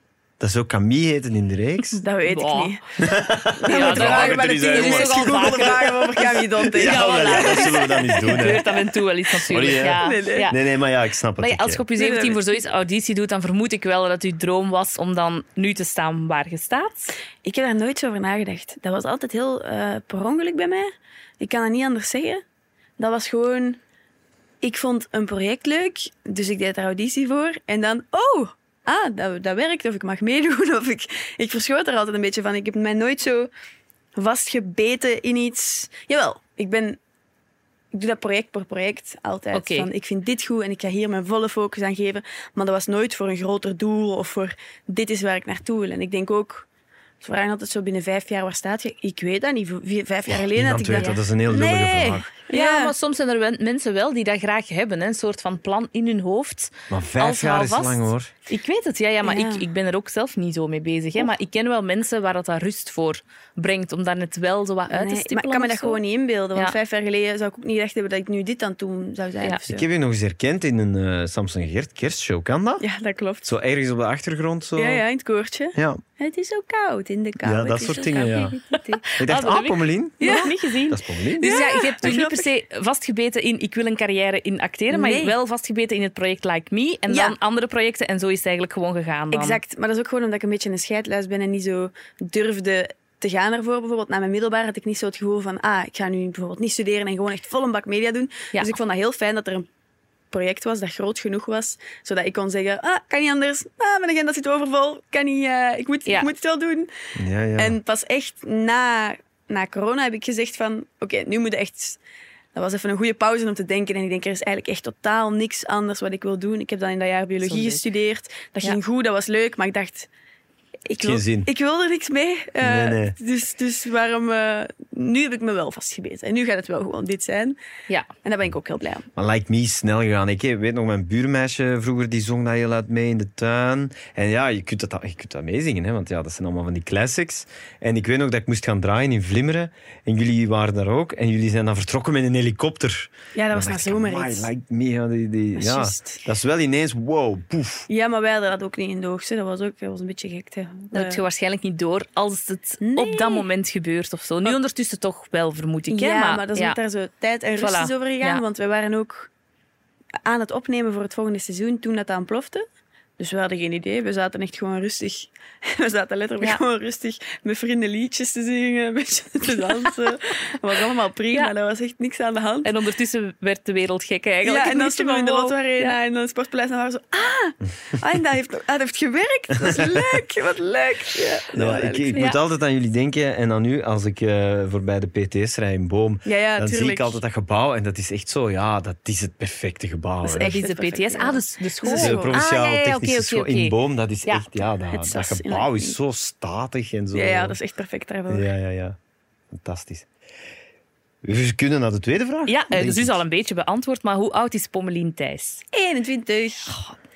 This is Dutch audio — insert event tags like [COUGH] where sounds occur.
Dat zou Camille heten in de reeks. [LAUGHS] Dat weet Bah. ik niet. Ja, moet dat- vragen bij vragen de bij de is team. Dus team. ook al Google vaker. vragen over Gami Dante. Ja, wel, voilà. dat zullen we dan niet [LAUGHS] doen. hè. gebeurt af en toe wel iets natuurlijk. Sorry, hè? ja. Nee, nee. Ja. Nee, nee, maar ja, ik eh, snap het. Maar ja, oké. als je op je Nee, 17 nee. voor zoiets auditie doet, dan vermoed ik wel dat het uw droom was om dan nu te staan waar je staat. Ik heb daar nooit zo over nagedacht. Dat was altijd heel eh, per ongeluk bij mij. Ik kan het niet anders zeggen. Dat was gewoon... Ik vond een project leuk, dus ik deed daar auditie voor. En dan, oh, ah, dat, dat werkt, of ik mag meedoen. [LAUGHS] Of ik, ik verschoot er altijd een beetje van. Ik heb mij nooit zo vastgebeten in iets. Jawel, ik ben... Ik doe dat project per project altijd. Oké. Van, ik vind dit goed en ik ga hier mijn volle focus aan geven. Maar dat was nooit voor een groter doel of voor dit is waar ik naartoe wil. En ik denk ook, ze vragen altijd zo binnen vijf jaar waar staat je. Ik weet dat niet. Vier- vijf jaar geleden had Niemand ik weet, dat is een heel lullige Nee. vraag. Ja. maar soms zijn er wel mensen wel die dat graag hebben. Hè? Een soort van plan in hun hoofd. Maar vijf Als we jaar al is vast- lang hoor. Ik weet het, ja, ja maar Ja. Ik, ik ben er ook zelf niet zo mee bezig. Hè? Maar ik ken wel mensen waar dat, dat rust voor brengt, om daar net wel zo wat uit te Nee, stippelen. maar ik kan me of dat zo. gewoon niet inbeelden. Want Ja. vijf jaar geleden zou ik ook niet echt hebben dat ik nu dit aan het doen zou zijn. Dus, eh, Ja. of zo. Ik heb je nog eens herkend in een eh, Samson Gert kerstshow, kan dat? Ja, dat klopt. Zo ergens op de achtergrond. Zo. Ja, ja, in het koortje. Ja. Het is zo koud in de kou. Ja, Het dat is soort zo dingen, [LAUGHS] koud. Ik dacht, Ah, dat ah, heb ik- Pommelien. Nog niet gezien. Dat is Pommelien. Dus ja, je hebt toch niet dat per snap se vastgebeten in ik wil een carrière in acteren, maar je hebt Nee. wel vastgebeten in het project Like Me en Ja. dan andere projecten en zo is het eigenlijk gewoon gegaan dan. Exact. Maar dat is ook gewoon omdat ik een beetje een scheidluis ben en niet zo durfde te gaan ervoor. Bijvoorbeeld na mijn middelbaar had ik niet zo het gevoel van... Ah, ik ga nu bijvoorbeeld niet studeren en gewoon echt vol een bak media doen. Ja. Dus ik vond dat heel fijn dat er een project was dat groot genoeg was, zodat ik kon zeggen, ah, kan niet anders, ah, mijn agenda zit overvol, kan niet, eh, ik, moet, Ja. ik moet het wel doen. Ja, ja. En pas echt na, na corona heb ik gezegd van... Oké, nu moet je echt... Dat was even een goede pauze om te denken. En ik denk, er is eigenlijk echt totaal niks anders wat ik wil doen. Ik heb dan in dat jaar biologie Zo leuk. gestudeerd. Dat Ja. ging goed, dat was leuk. Maar ik dacht... Ik Geen wil, zin. ik wil er niks mee. Eh, Nee, nee. Dus, dus waarom... eh, nu heb ik me wel vastgebeten. En nu gaat het wel gewoon dit zijn. Ja. En daar ben ik ook heel blij om. Maar like me is snel gegaan. Ik eh, weet nog, mijn buurmeisje vroeger die zong dat heel uit mee in de tuin. En ja, je kunt dat, je kunt dat meezingen, hè, want ja, dat zijn allemaal van die classics. En ik weet nog dat ik moest gaan draaien in Vlimmeren. En jullie waren daar ook. En jullie zijn dan vertrokken met een helikopter. Ja, dat was Dan na dacht ik, zomerrit. "Amai, like me. Ja, die, die, is ja. juist. dat is wel ineens, wow, poef. Ja, maar wij hadden dat ook niet in de hoogte. Dat was ook dat was een beetje gek. Hè. Eh, Dat heb je waarschijnlijk niet door als het Nee. Oh. op dat moment gebeurt of zo. Nu ondertussen toch wel, vermoed ik. hè, ja, maar, dat is ja. omdat daar zo tijd en rust Voilà. is over gegaan. Ja. Want we waren ook aan het opnemen voor het volgende seizoen toen dat aanplofte. Dus we hadden geen idee. We zaten echt gewoon rustig. [LAUGHS] We zaten letterlijk Ja. gewoon rustig met vrienden liedjes te zingen, een beetje te dansen. Dat was allemaal prima. Ja. Er was echt niks aan de hand. En ondertussen werd de wereld gek eigenlijk. ja, en dan Niet zo stonden we in de van, Lotto wow. Arena en dan het Sportpaleis. En dan waren we zo, ah, ah, en dat heeft, ah, dat heeft gewerkt. [LAUGHS] Dat is leuk, wat leuk. Ja, Nou, ik ik moet Ja. altijd aan jullie denken. En aan u, als ik eh, voorbij de PT's rij in Boom. Ja, ja, dan zie tuurlijk. ik altijd dat gebouw. En dat is echt zo, ja, dat is het perfecte gebouw. Dat is hè. Dit is de Perfect, PTS. ja. Ah, dus de school. Dus De de provinciaal ah, ja, ja, ja, technische oké, oké, school oké. in Boom, dat is Ja. echt, ja, dat, Het dat zas in gebouw Leiden. is zo statig en zo. Ja, ja, dat is echt perfect daarvoor. ja, ja, ja. Fantastisch. We kunnen naar de tweede vraag. Ja, eh, denk dus u ik. is al een beetje beantwoord, maar hoe oud is Pommelien Thijs? 21.